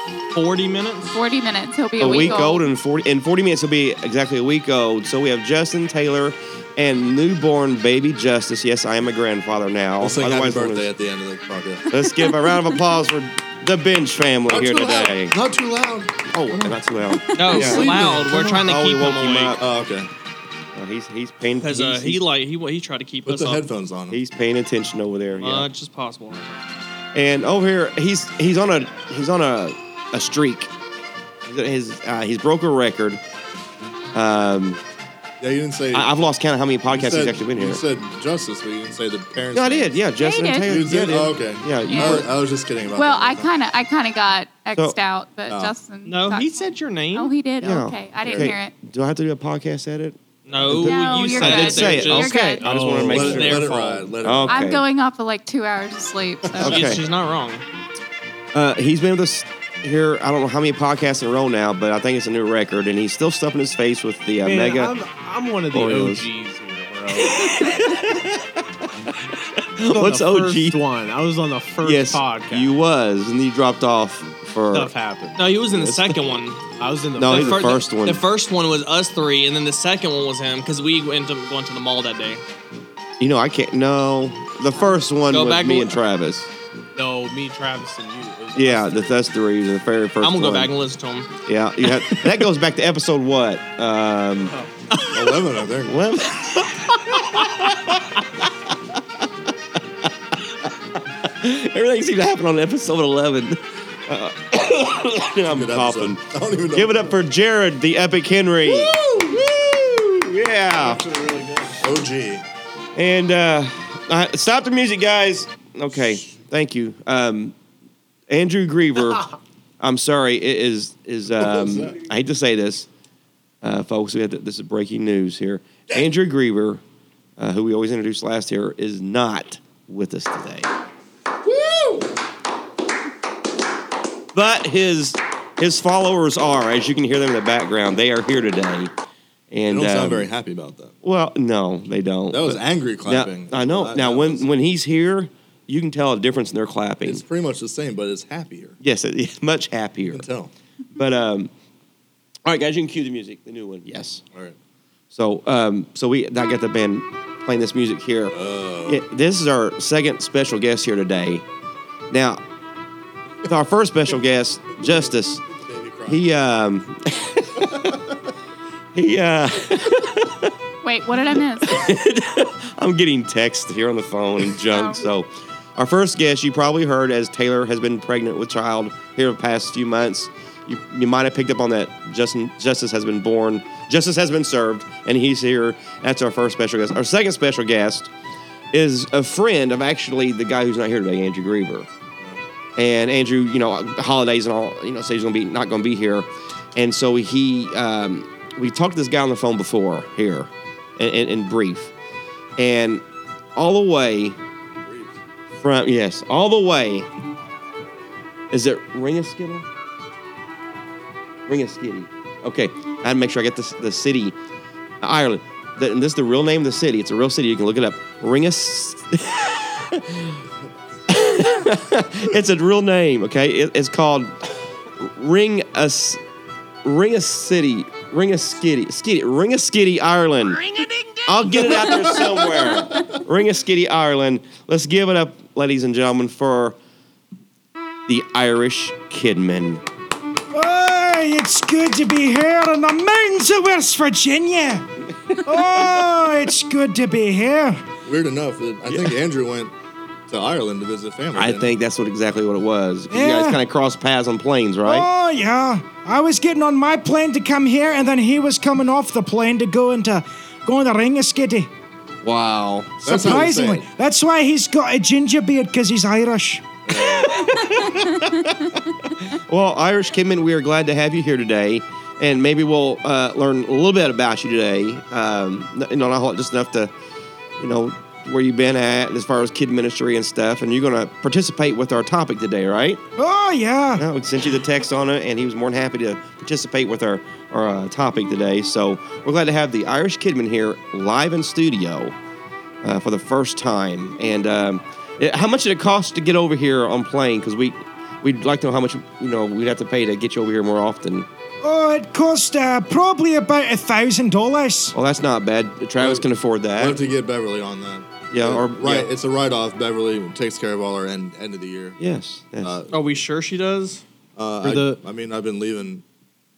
forty minutes. Forty minutes. He'll be a week old and 40 in 40 minutes will be exactly a week old so we have justin taylor and newborn baby justice yes i am a grandfather now I'll sing happy Otherwise, I'm gonna- birthday at the end of the podcast. let's give a round of applause for the bench family Not here too today loud. Not too loud. oh not too loud No, Yeah. loud. We're trying to oh we keep woke him him awake up Oh, okay. Oh, he's he's paying because he's, uh, he like he he tried to keep Put us the up headphones on. he's paying attention over there as yeah. much as possible. and over here he's he's on a he's on a, a streak his uh, he's broke a record um, Yeah, you didn't say. I, I've lost count of how many podcasts you said, he's actually been here. You said justice, but you didn't say the parents. No, I did. Yeah, Justin Yeah, and you Taylor. You did? Yeah, I Oh, did. okay. Yeah, you I, were- was, I was just kidding about Well, that. I kind of, I kind of got So- X'd out, but Oh. Justin. No, got- he said your name. Oh, he did. yeah. Okay, I didn't Okay. hear it. Do I have to do a podcast edit? No, No, you you're said good. I did say it. They're You're just- okay, good. I just want to make Oh. let, sure. it, their let it fault. ride. Let it Oh. ride. Okay. I'm going off of like two hours of sleep. So. Okay. She's not wrong. Uh, he's been with us here. I don't know how many podcasts in a row now, but I think it's a new record, and he's still stuffing his face with the uh, Man, mega. I'm, I'm one of the Oreos. OGs here, bro. What's the OG? First one. I was on the first yes, podcast. you was, and then you dropped off for. stuff happened. No, he was in the second one. I was in the No, first he's the fir- first one. The first one was us three, and then the second one was him because we went to, going to the mall that day. You know, I can't. No, the first one Go was back me a- and Travis. No, me, Travis, and you. It was Yeah, that, that's the reason. The very first. I'm gonna go one. back and listen to them. Yeah, you had- that goes back to episode what? Um, 11, I think. well, everything seemed to happen on episode eleven. Uh, I'm Good coughing. episode. I don't even know. Give it up for Jared, the Epic Henry. Woo! Woo! Yeah. OG. And uh, uh, stop the music, guys. Okay, thank you, um, Andrew Griever. I'm sorry. It is is was um, that? I hate to say this, uh, folks. We had to, this is breaking news here. Andrew Griever, uh, who we always introduced last year, is not with us today. Woo! But his his followers are, as you can hear them in the background, they are here today. You And don't um, sound very happy about that. well, no, they don't. That was But- angry now, clapping. I know. That- now, that when was- when he's here, you can tell a difference in their clapping. It's pretty much the same, but it's happier. yes, it- it's much happier. You can tell. But um, all right, guys, you can cue the music, the new one. Yes. All right. So um, so we I got the band playing this music here. Yeah, this is our second special guest here today. Now, with our first special guest, Justice, Baby cry. he um, he uh. Wait, what did I miss? I'm getting texts here on the phone and junk. So, our first guest you probably heard as Taylor has been pregnant with child here the past few months. You, you might have picked up on that. Justin, justice has been born, justice has been served, and he's here. That's our first special guest. Our second special guest is a friend of actually the guy who's not here today, Andrew Griever. And Andrew, you know, holidays and all, you know, says he's gonna be not gonna be here, and so he, um, we talked to this guy on the phone before here, in, in, in brief, and all the way from yes, all the way. Is it Ring of Skittle? Ring of Skitty. Okay, I had to make sure I get this the city, Ireland. The, and this is the real name of the city. It's a real city. You can look it up. Ring of. S- it's a real name. Okay, it, it's called Ring a Ring a City. Ring a Skitty. Skitty. Ring a Skitty, Ireland. I'll get it out there somewhere. Ring of Skitty Ireland. Let's give it up, ladies and gentlemen, for the Irish Kidman. Oh, it's good to be here in the mountains of West Virginia. oh, it's good to be here. Weird enough, that I think Andrew went to Ireland to visit family. I didn't think that's what exactly what it was. 'Cause You Yeah. guys kind of crossed paths on planes, right? Oh, yeah. I was getting on my plane to come here, and then he was coming off the plane to go into go in the ring of skitty. Wow. he? That's how he's Surprisingly, saying. that's why he's got a ginger beard because he's Irish. Well, Irish Kidman, we are glad to have you here today. And maybe we'll uh, learn a little bit about you today. Um, n- you know, not a whole- just enough to, you know, where you've been at as far as kid ministry and stuff. And you're going to participate with our topic today, right? Oh, yeah. No, we sent you the text on it, and he was more than happy to participate with our, our uh, topic today. So we're glad to have the Irish Kidman here live in studio uh, for the first time. And um, it- how much did it cost to get over here on plane? Because we we'd like to know how much you know we'd have to pay to get you over here more often. Oh, it cost uh, probably about a thousand dollars. Uh, Well, that's not bad. Travis can afford We'll have that. to get Beverly on that. Yeah, or- right. yeah. It's a write off. Beverly takes care of all our end end of the year. Yes. yes. Uh, Are we sure she does? Uh, For I, the- I mean, I've been leaving,